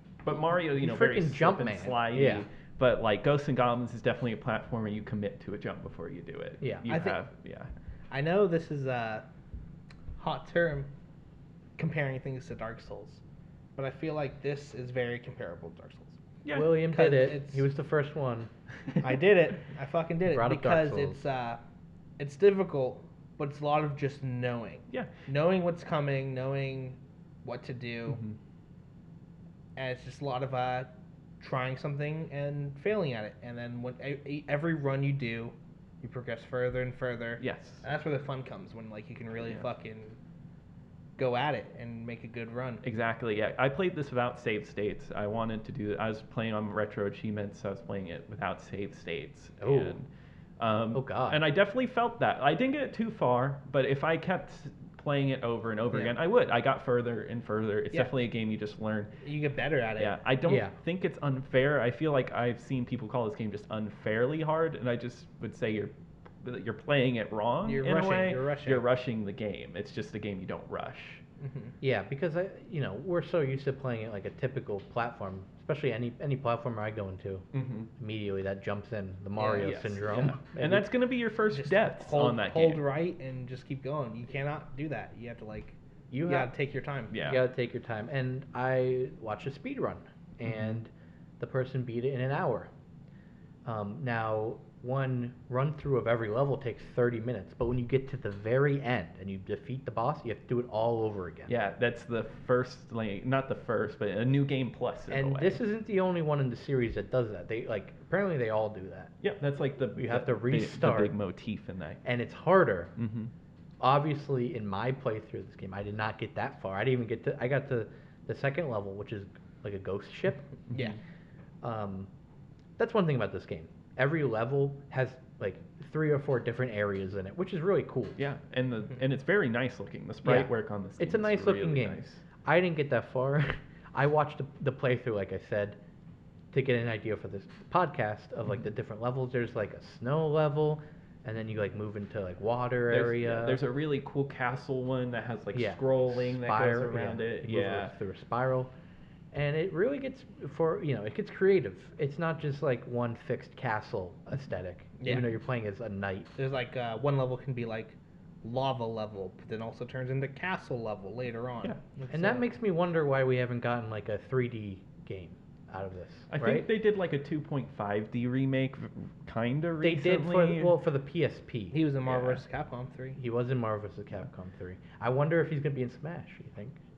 but Mario, you You know, very freaking slip jump, and man. slidey. Yeah. But like Ghosts and Goblins is definitely a platform where you commit to a jump before you do it. Yeah. you I think- have. yeah, I know this is a hot term comparing things to Dark Souls, but I feel like this is very comparable to Dark Souls. yeah. William 'Cause did it. it's- He was the first one. I did it. I fucking did it Brought up Dark because Souls. it's uh, it's difficult, but it's a lot of just knowing, Yeah, knowing what's coming, knowing what to do, Mhm. and it's just a lot of uh, trying something and failing at it, and then when e- every run you do, you progress further and further. yes. Uh, And that's where the fun comes when like you can really Yeah. fucking go at it and make a good run. Exactly. Yeah, I played this without save states. I wanted to do. I was playing on retro achievements. So I was playing it without save states. Oh. And, um, Oh, God. And I definitely felt that. I didn't get it too far, but if I kept playing it over and over Yeah. again, I would. I got further and further. It's Yeah. definitely a game you just learn. You get better at it. Yeah. I don't Yeah. think it's unfair. I feel like I've seen people call this game just unfairly hard, and I just would say you're that you're playing it wrong You're in rushing, a way. you're rushing. You're rushing the game. It's just a game you don't rush. Mhm. Yeah, because I, you know, we're so used to playing it like a typical platform, especially any any platformer I go into. Mhm. Immediately that jumps in the Mario Yes, syndrome, yeah. And that's going to be your first Just death hold, on that hold game. right and just keep going. You cannot do that. You have to like You you, have- gotta take your time. Yeah. You gotta take your time. And I watched a Mm-hmm. speed run, and the person beat it in an hour. Um, now, one run through of every level takes 30 minutes, but when you get to the very end and you defeat the boss, you have to do it all over again. Yeah, that's the first, like, not the first, but a new game plus. In And a way. this isn't the only one in the series that does that. They like apparently they all do that. yeah, that's like the You have the to big- restart. the big motif in that. And it's harder. Mm-hmm. Obviously, in my playthrough of this game, I did not get that far. I didn't even get to. I got to the second level, which is like a ghost ship. Yeah. Um, that's one thing about this game. Every level has like three or four different areas in it, which is really cool. Yeah, and the and it's very nice looking. The Mm-hmm. sprite Yeah. work on this. It's a game is nice looking really game. nice. I didn't get that far. I watched the, the playthrough, like I said, to get an idea for this podcast of like the Mm-hmm. different levels. There's like a snow level, and then you like move into like water There's, area. yeah, there's a really cool castle one that has like uh, Yeah. scrolling that goes Spir- around yeah, it. you move Yeah, through a spiral, and it really gets for you know it gets creative. It's not just like one fixed castle aesthetic. Yeah. Even though you're playing as a knight. There's like uh, one level can be like lava level, but then also turns into castle level later on. Yeah. It's, And that uh, makes me wonder why we haven't gotten like a 3D game out of this. I right? think they did like a 2.5D remake, v- kinda They recently. did for well for the PSP. he He, was in Marvel Yeah. vs. Capcom three. was in Marvel vs. Capcom three. I wonder if he's gonna be in Smash. You think?